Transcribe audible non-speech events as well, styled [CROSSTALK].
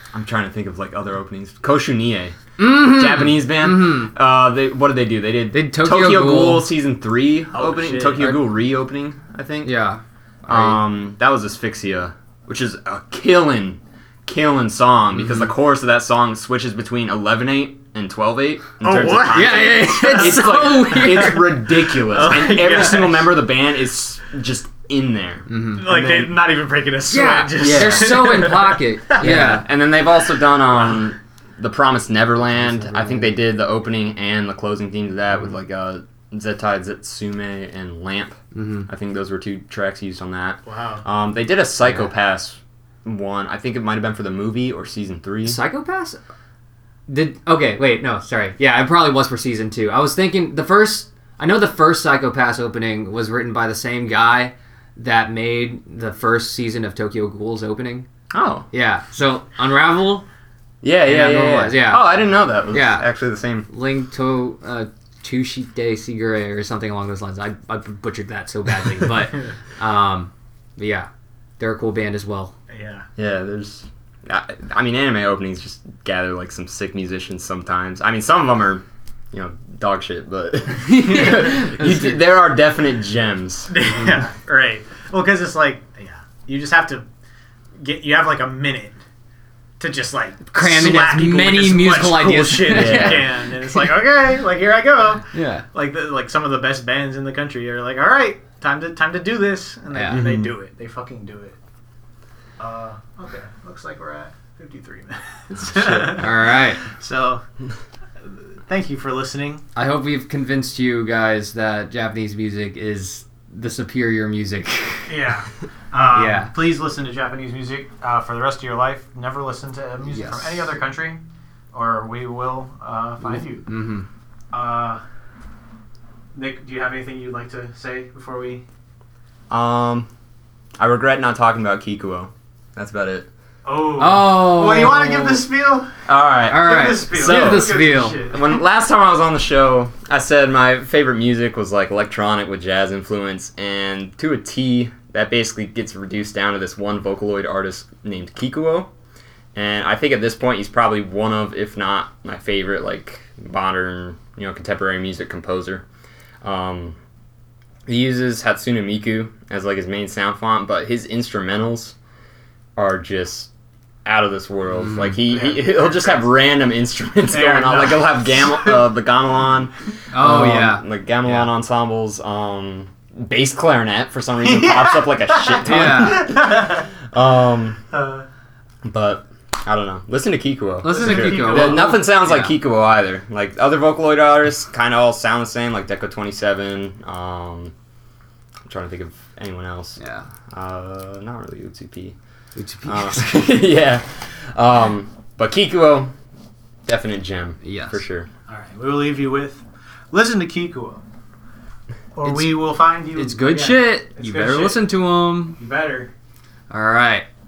I'm trying to think of like other openings. Koshunie, Mm-hmm. Japanese band. Uh, they what did they do? They did Mm. They did Tokyo Ghoul. season three Oh, opening, shit. Tokyo Are- Ghoul reopening, I think. Yeah. Are Um, that was Asphyxia, which is a killing, killing song because Mm-hmm. the chorus of that song switches between 11-8 and 12-8. in Oh, terms of what? time. you- yeah, yeah, yeah. It's, It's so like, weird. it's ridiculous, [LAUGHS] Oh and my every gosh. single member of the band is just in there. Mm-hmm. Like and then- they're not even breaking a sweat. yeah. just, They're so [LAUGHS] in [LAUGHS] pocket. Yeah. And then they've also done um The Promised Neverland. I think they did the opening and the closing theme to that with like uh Zetai Zetsume and Lamp. Mm-hmm. I think those were two tracks used on that. Wow. Um they did a Psychopass one. I think it might have been for the movie or season 3. Psychopaths? Did okay? Wait, no, sorry. Yeah, it probably was for season two. I was thinking the first. I know the first Psychopaths opening was written by the same guy that made the first season of Tokyo Ghouls opening. oh. Yeah. So Unravel, Yeah, yeah, yeah. Yeah, no, it yeah. was, yeah. Oh, I didn't know that was Yeah. actually the same. Ling To uh, Tushite Sigure, or something along those lines. I, I butchered that so badly, but um, but yeah, they're a cool band as well. [LAUGHS] yeah. Yeah, there's. I, I mean, anime openings just gather like some sick musicians sometimes. I mean, some of them are, you know, dog shit, but you, d- there are definite gems. yeah, [LAUGHS] right. Well, because it's like, yeah, you just have to get. You have like a minute to just like Cram in slap as people with many as much musical cool ideas. [LAUGHS] shit as you Yeah. can, and it's like, okay, like here I go. Yeah. Like the, like some of the best bands in the country are like, all right, time to time to do this, and they, Yeah. they do it. They fucking do it. Uh, okay, looks like we're at fifty-three [LAUGHS] minutes. All right. so, thank you for listening. I hope we've convinced you guys that Japanese music is the superior music. [LAUGHS] Yeah. Um, Yeah. Please listen to Japanese music uh, for the rest of your life. Never listen to uh, music Yes. from any other country, or we will uh, find you. mm-hmm. Uh, Nick, do you have anything you'd like to say before we? Um, I regret not talking about Kikuo. That's about it. Oh. Oh. Well, you want to give this spiel? All right. All right. Give this spiel. So- give this Give spiel. [LAUGHS] shit. [LAUGHS] When last time I was on the show, I said my favorite music was like electronic with jazz influence, and to a T, that basically gets reduced down to this one Vocaloid artist named Kikuo. And I think at this point, he's probably one of, if not my favorite, like modern, you know, contemporary music composer. Um, he uses Hatsune Miku as like his main sound font, but his instrumentals are just out of this world. Like he, he he'll just have random instruments Fair going on. enough. Like he'll have gam- uh, the gamelan. [LAUGHS] Oh um, yeah. the gamelan Yeah. ensembles. Um, bass clarinet for some reason pops [LAUGHS] up like a shit ton. Yeah. Um, Uh, but I don't know. Listen to Kikuo. Listen to Listen to Kiko. Yeah, Kikuo. nothing sounds like Yeah. Kikuo either. Like other Vocaloid artists, kind of all sound the same. Like Deco Twenty Seven. Um, I'm trying to think of anyone else. Yeah. Uh, not really [LAUGHS] UTP. UTP. Uh, [LAUGHS] yeah. Um, but Kikuo, definite gem. Yes. for sure. all right. We will leave you with. Listen to Kikuo, or It's- we will find you. it's good Yeah. shit. It's you good better shit. listen to them. You better. All right.